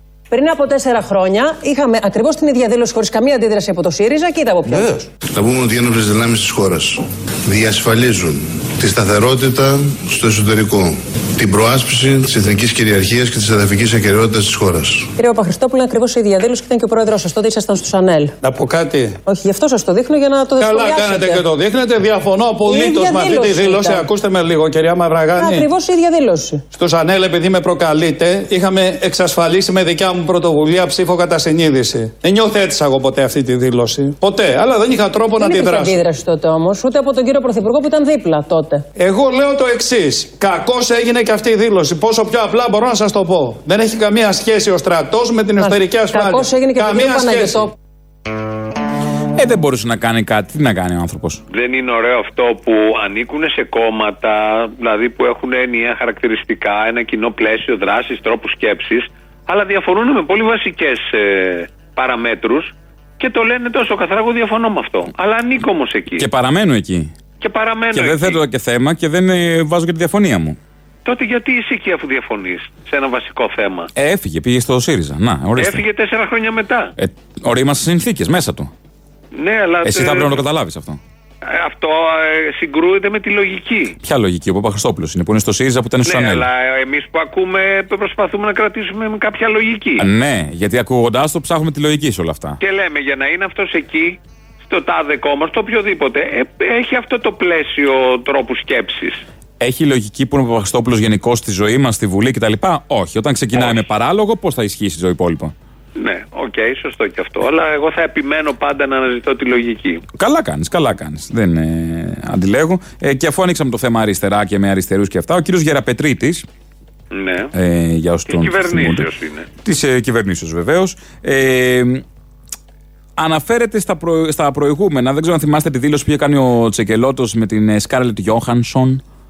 Πριν από τέσσερα χρόνια είχαμε ακριβώς την ίδια δήλωση χωρίς καμία αντίδραση από το ΣΥΡΙΖΑ και είδα από ποιον. Να πούμε ότι οι ένοπλες δυνάμεις της χώρας διασφαλίζουν τη σταθερότητα στο εσωτερικό, την προάσπιση της εθνικής κυριαρχίας και της εδαφικής ακεραιότητα της χώρας. Κύριε Παπαχριστόπουλο, είναι ακριβώς η ίδια δήλωση και ήταν και ο πρόεδρός σας. Τότε ήσασταν στου ΑΝΕΛ. Να πω κάτι. Όχι, γι' αυτό σας το δείχνω για να το Καλά σχολιάσετε. κάνετε και το δείχνετε. Διαφωνώ απολύτως ίδια με αυτή τη δήλωση δήλωση. ήταν. Ακούστε με λίγο, κυρία Μαυραγάνη. Ακριβώς η ίδια δήλωση. Στου ΑΝΕΛ, επειδή με προκαλείτε, είχαμε εξασφαλίσει με δικιά μου πρωτοβουλία ψήφο κατά συνείδηση. Δεν νιώθέτησα εγώ ποτέ αυτή τη δήλωση. Ποτέ. Αλλά δεν είχα τρόπο να Δεν υπήρχε αντιδράσω. αντίδραση τότε όμως, ούτε από τον κύριο Πρωθυπουργό που ήταν δίπλα τότε. Εγώ λέω το εξής. Κακώς έγινε και αυτή η δήλωση. Πόσο πιο απλά μπορώ να σας το πω. Δεν έχει καμία σχέση ο στρατός με την εσωτερική ασφάλεια. Κακώς έγινε και από τον καμία κύριο σχέση. Παναγιωτόπουλο. Ε, δεν μπορούσε να κάνει κάτι. Τι να κάνει ο άνθρωπος. Δεν είναι ωραίο αυτό που ανήκουν σε κόμματα, δηλαδή που έχουν ενιαία χαρακτηριστικά, ένα κοινό πλαίσιο δράση, τρόπους σκέψης, αλλά διαφωνούν με πολύ βασικές ε, παραμέτρους και το λένε τόσο καθαρά. Εγώ διαφωνώ με αυτό. Αλλά ανήκω όμως εκεί. Και παραμένω εκεί. Και παραμένω Και δεν εκεί. θέτω και θέμα και δεν ε, βάζω και τη διαφωνία μου. Τότε γιατί είσαι εκεί αφού διαφωνείς σε ένα βασικό θέμα; Ε, έφυγε, πήγε στο ΣΥΡΙΖΑ. Να, ορίστε. Έφυγε τέσσερα χρόνια μετά. Ε, ορίμασε συνθήκες μέσα του. Ναι, αλλά. Εσύ ε, θα πρέπει να το καταλάβεις αυτό. Ε, Αυτό ε, συγκρούεται με τη λογική. Ποια λογική, ο Παπαχριστόπουλος είναι που είναι στο ΣΥΡΙΖΑ που ήταν στο Ναι, ΑΝΕΛ. αλλά εμείς που ακούμε προσπαθούμε να κρατήσουμε με κάποια λογική. Ε, Ναι, γιατί ακούγοντάς το ψάχνουμε τη λογική σε όλα αυτά. Και λέμε για να είναι αυτός εκεί, στο τάδε κόμμα, στο οποιοδήποτε, ε, έχει αυτό το πλαίσιο τρόπου σκέψης. Έχει λογική που είναι ο Παπαχριστόπουλος γενικώ στη ζωή μας, στη Βουλή κτλ. Όχι. Όταν ξεκινάει με παράλογο, πώς θα ισχύσει το υπόλοιπο. Ναι, οκ, σωστό και αυτό. Αλλά εγώ θα επιμένω πάντα να αναζητώ τη λογική. Καλά κάνεις, καλά κάνεις. Δεν ε, αντιλέγω. Ε, και αφού ανοίξαμε το θέμα αριστερά και με αριστερούς και αυτά, ο κύριος Γεραπετρίτης. Ναι. Ε, για όσους Τη τον κυβερνήσεω είναι. Της ε, κυβερνήσεως βεβαίως. Ε, αναφέρεται στα, προ, στα προηγούμενα. Δεν ξέρω αν θυμάστε τη δήλωση που είχε κάνει ο Τσεκελώτος με την Σκάρλετ Γιώχανσον.